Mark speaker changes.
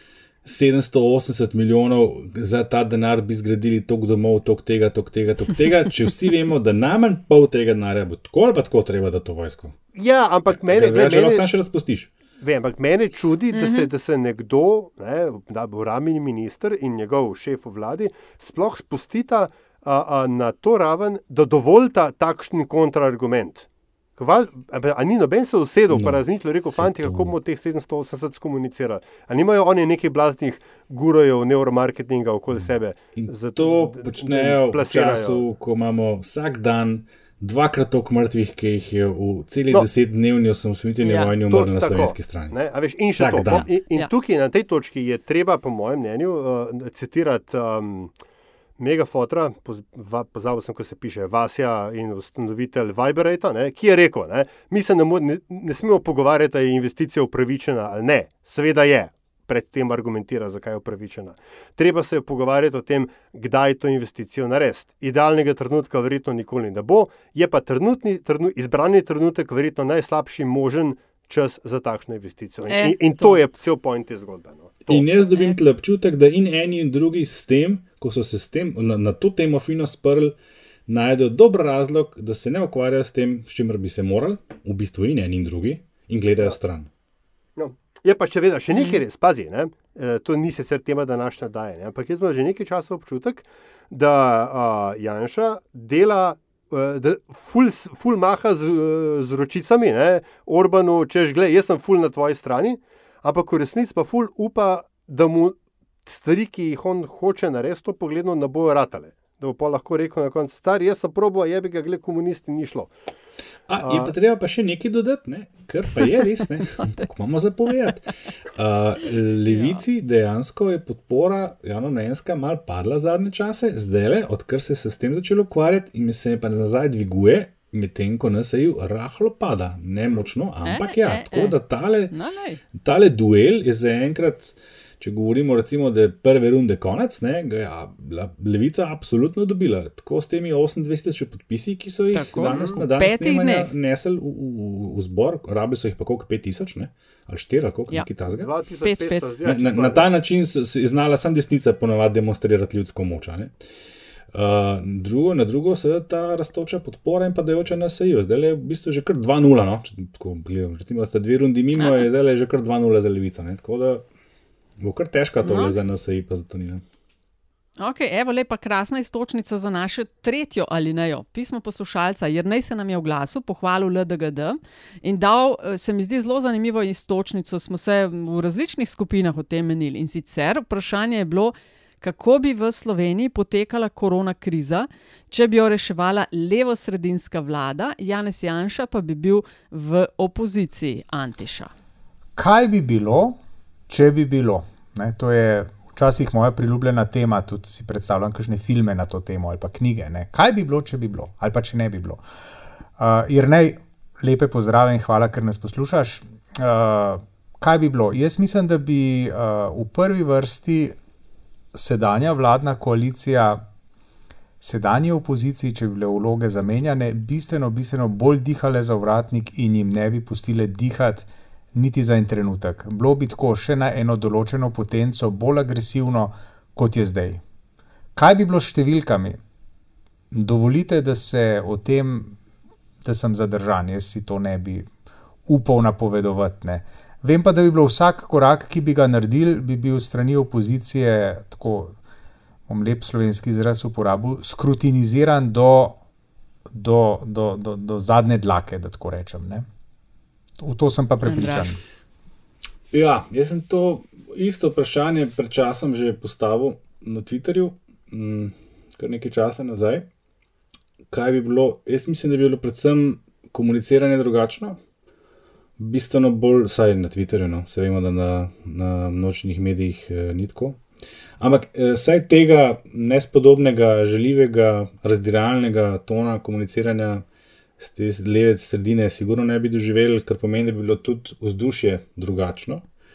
Speaker 1: 780 milijonov za ta denar bi zgradili tok domov, tok tega, tok tega, tok tega. Če vsi vemo, da najmanj pol tega denarja bo tako ali pa tako treba, da to vojsko.
Speaker 2: Ja, ampak mene, glej,
Speaker 1: Če lahko sam še razpustiš.
Speaker 2: Vem, ampak mene čudi, da
Speaker 3: Mhm.
Speaker 2: se, da se nekdo, ne, da bo ramini minister in njegov šef v vladi, sploh spustita a, a, na to raven, da dovolita takšen kontraargument. Kval, a, a ni noben se usedel, no, pa razmišljal, rekel, fanti, kako bomo teh 780 skomunicirali. A nimajo oni nekih blaznih gurojev neuromarketinga okoli sebe?
Speaker 1: Zato to počnejo v času, ko imamo vsak dan dvakrat toliko mrtvih, ki jih je v celi
Speaker 2: No.
Speaker 1: no. desetdnevni osamosvojitveni
Speaker 2: Ja,
Speaker 1: vojni umrlo na
Speaker 2: tako,
Speaker 1: slovenski strani.
Speaker 2: Ne, a veš, in še
Speaker 1: Vsak
Speaker 2: to.
Speaker 1: dan.
Speaker 2: In, in
Speaker 3: Ja.
Speaker 2: tukaj na tej točki je treba, po mojem mnenju, uh, citirati um, Megafotra, poz- va- pozabil sem, ko se piše, Vasja in ustanovitelj Viberata, ne, ki je rekel, ne, mi se ne, ne, ne smemo pogovarjati, ali je investicija upravičena ali ne. Seveda je. Predtem argumentira, zakaj je upravičena. Treba se je pogovarjati o tem, kdaj to investicijo narediti. Idealnega trenutka verjetno nikoli ne bo, je pa trenutni, trenu, izbrani trenutek verjetno najslabši možen čas za takšno investicijo. In,
Speaker 3: Eh,
Speaker 2: in, in to je cel point te zgodbe. No. To.
Speaker 1: In jaz dobim tle občutek, da in eni in drugi s tem, ko so se tem, na, na to temo fino sprli, najdejo dober razlog, da se ne ukvarjajo s tem, s čimer bi se morali, v bistvu in eni in drugi, in gledajo stran.
Speaker 2: No. Je pa še vedno, še nekaj res, pazi, ne? E, to ni sicer tema današnje daje, ne? ampak jaz imam že nekaj časa občutek, da uh, Janša dela, uh, da ful, ful maha z, z ročicami, ne? Orbanu, češ, gled, jaz sem ful na tvoji strani, ampak v resnici pa ful upa, da mu stvari, ki jih on hoče narediti, to pogledno ne bojo ratale. Da bo pa lahko rekel na koncu, star, jaz sem probo, je bi ga, gled, komunisti ni šlo.
Speaker 1: A, je pa treba pa še nekaj dodati, ne? ker pa je res, kako imamo zapovedati. Uh, levici dejansko je podpora javno-mnenjska mal padla zadnje čase, zdaj le, odkar se je s tem začelo ukvarjati in se je pa nazaj dviguje. Medtem ko nas je rahlo pada, ne močno, ampak ja, tako da tale, tale duel je zaenkrat. Če govorimo, recimo, da je prve runde konec, ne, ga je Levica absolutno dobila. Tako s temi 28 podpisi, ki so jih Tako, danes na dan nesli v, v, v zbor, rabili so jih pa koliko 5000, ne? ali 4, ali koliko ja. tasga. Na, na, na ta način je znala sam desnica ponovadi demonstrirati ljudsko moč. Uh, drugo, na drugo se ta raztoča podpora in padajoča na seju. Zdaj je v bistvu že kar 2-0. No? Recimo, da sta dve rundi mimo, je zdaj je že kar 2-0 za levico. Ne? Tako da Bo kar težko to no. za nas, pa za to ni.
Speaker 3: Ok, evo lepa krasna istočnica za našo tretjo alinejo. Pismo poslušalca, jer naj se nam je v glasu pohvalil LDGD in dal, eh, se mi zdi zelo zanimivo istočnico, smo se v različnih skupinah o tem menili. In sicer vprašanje je bilo, kako bi v Sloveniji potekala korona kriza, če bi jo reševala levo-sredinska vlada, Janez Janša pa bi bil v opoziciji Antiša.
Speaker 4: Kaj bi bilo, če bi bilo. Ne, to je včasih moja priljubljena tema, tudi si predstavljam kakšne filme na to temo ali pa knjige. Ne. Kaj bi bilo, če bi bilo, ali pa če ne bi bilo. Uh, Jer naj lepe pozdrave in hvala, ker nas poslušaš. Uh, kaj bi bilo? Jaz mislim, da bi uh, v prvi vrsti sedanja vladna koalicija. Sedanje opoziciji, če bi bile vloge zamenjane, bistveno, bistveno bolj dihale za vratnik in jim ne bi pustile dihati niti za en trenutek. Bilo bi tako še na eno določeno potenco, bolj agresivno, kot je zdaj. Kaj bi bilo s številkami? Dovolite, da se o tem, da sem zadržan, jaz si to ne bi upal napovedovati. Ne. Vem pa, da bi bilo vsak korak, ki bi ga naredili, bi bil strani opozicije, tako bom lep slovenski izraz uporabil, skrutiniziran do, do, do, do, do zadnje dlake, da tako rečem. Ne. V to sem pa prepričan.
Speaker 1: Ja, jaz sem to isto vprašanje pred časom že postavil na Twitterju, mm, kar nekaj časa nazaj. Kaj bi bilo? Jaz mislim, da bi bilo predvsem komuniciranje drugačno, bistveno bolj, vsaj na Twitterju, no, vse vemo, da na, na nočnih medijih eh, ni tako. Ampak eh, saj tega nespodobnega, željivega, razdiralnega tona komuniciranja z te leve sredine, sigurno ne bi doživeli, kar pomeni, da bi bilo tudi vzdušje drugačno.